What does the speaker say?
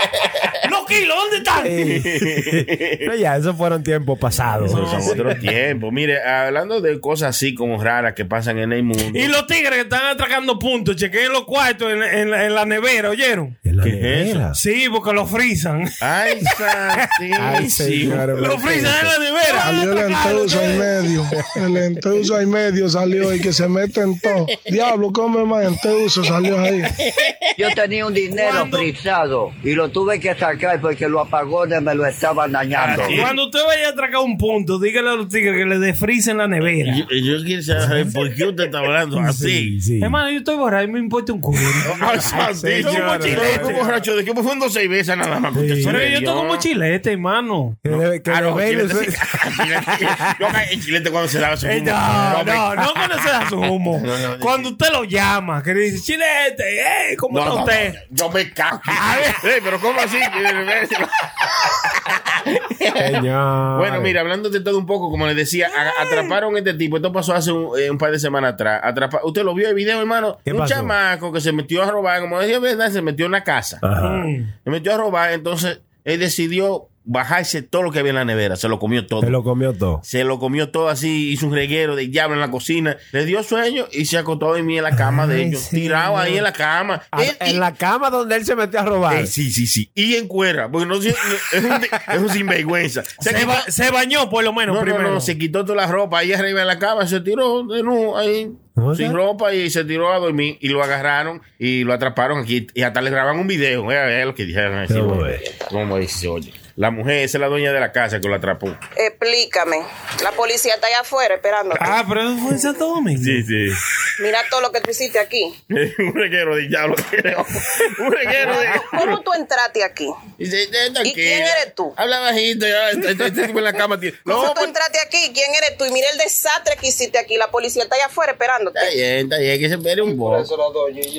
Los kilos, ¿dónde están? Pero ya, esos fueron tiempos pasados. Esos son otros tiempos. Mire, hablando de cosas así como raras que pasan en el mundo. Y los tigres que están atracando puntos, chequeen los cuartos en, en la- en la nevera, ¿oyeron? ¿Qué es eso? Sí, porque los frisan. Ay, Ay, señor, Los frisan en la nevera. Salió el entuso y medio. El entuso y medio salió y que se mete en todo. Diablo, come más entuso salió ahí. Yo tenía un dinero frisado y lo tuve que sacar porque los apagones me lo estaban dañando. Cuando usted vaya a atracar un punto, dígale a los tigres que le desfrisen la nevera. Yo, yo quiero saber por qué usted está hablando así. Hermano, yo estoy borrado y me importa un culo. Ay, santísimo, chilete, borracho, de que me fue en dos seis veces nada más. porque se Pero yo bebió. estoy como chilete, hermano. Ah, no, chilete, sí. Yo acá, el chilete cuando se daba su Eh, humo. No, me- no, no cuando se da su humo. No, no, Cuando usted lo llama, que le dice, chilete, eh, ¿cómo No, está no, usted? no, Yo me cago. Eh, pero ¿cómo así? Bueno, mira, hablando de todo un poco, como les decía, a- atraparon a este tipo. Esto pasó hace un, eh, un par de semanas atrás. Atrapa- Usted lo vio el video, hermano. ¿Qué un pasó? chamaco que se metió a robar, como decía, ¿verdad? Se metió en la casa. Ah. Se metió a robar, entonces él decidió bajarse todo lo que había en la nevera. Se lo comió todo. Se lo comió todo. Se lo comió todo así, hizo un reguero de diablo en la cocina. Le dio sueño y se acostó a dormir en la cama de Ay, ellos. señor. Tirado ahí en la cama. Ah, Él- en la cama donde él se metió a robar. Eh, sí, sí, sí. Y en cuerda, porque no, se- es, un, es un sinvergüenza. Se, ba- se bañó por lo menos No, no, primero. no, se quitó toda la ropa ahí arriba en la cama, se tiró de nuevo ahí. Sin ropa y se tiró a dormir y lo agarraron y lo atraparon aquí y hasta le graban un video. Voy a ver lo que dijeron. así, güey. ¿Cómo dice? Oye, la mujer, esa es la dueña de la casa que lo atrapó. Explícame. La policía está allá afuera esperando. Ah, pero eso fue en Santo Domingo. Sí, sí. Mira todo lo que tú hiciste aquí. un reguero de diablo. creo. un reguero de... ¿Cómo tú entraste aquí? ¿Y quién eres tú? Habla bajito. ya, Este este tipo en la cama. tiene- No, ¿Cómo tú pues, entraste aquí? ¿Quién eres tú? Y mira el desastre que hiciste aquí. La policía está allá afuera esperándote. está bien, está bien, que se espere un poco.